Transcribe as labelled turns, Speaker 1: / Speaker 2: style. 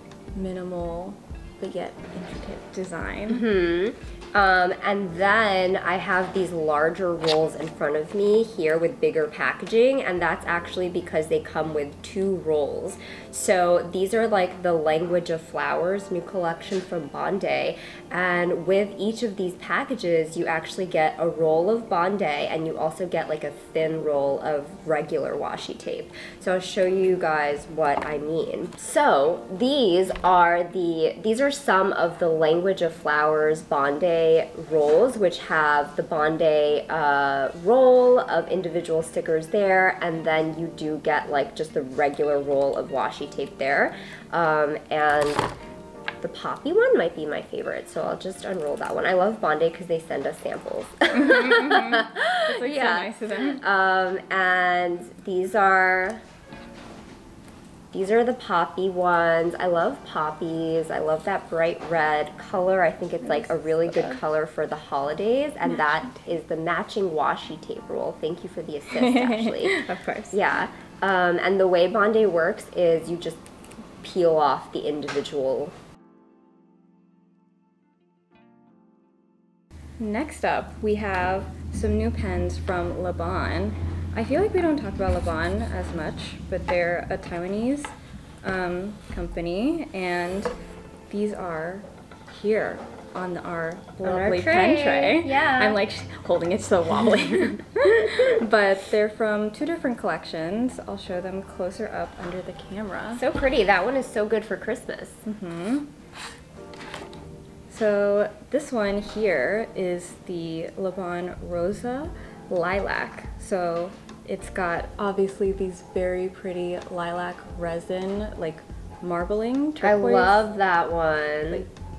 Speaker 1: minimal but yet intricate design.
Speaker 2: Hmm. Um, and then I have these larger rolls in front of me here with bigger packaging, and that's actually because they come with two rolls. So these are like the Language of Flowers new collection from Bande, and with each of these packages, you actually get a roll of Bande, and you also get like a thin roll of regular washi tape. So I'll show you guys what I mean. So these are the these are some of the Language of Flowers Bande rolls, which have the Bande uh, roll of individual stickers there, and then you do get like just the regular roll of washi tape there. Um, and the poppy one might be my favorite, so I'll just unroll that one. I love Bande because they send us samples.
Speaker 1: It's like
Speaker 2: Yeah.
Speaker 1: so nice of them.
Speaker 2: Um, and these are these are the poppy ones. I love poppies. I love that bright red color. I think it's like a really good color for the holidays. And that is the matching washi tape roll. Thank you for the assist, actually.
Speaker 1: of course.
Speaker 2: yeah. Um, and the way Bande works is you just peel off the individual.
Speaker 1: Next up, we have some new pens from Laban. I feel like we don't talk about Laban as much, but they're a Taiwanese um, company, and these are here on our lovely pen
Speaker 2: tray,
Speaker 1: tray.
Speaker 2: yeah.
Speaker 1: I'm like holding it so wobbly. but they're from two different collections. I'll show them closer up under the camera.
Speaker 2: So pretty. That one is so good for Christmas.
Speaker 1: Mm hmm So this one here is the Laban Rosa Lilac. So it's got obviously these very pretty lilac resin, like marbling
Speaker 2: I love that one.
Speaker 1: like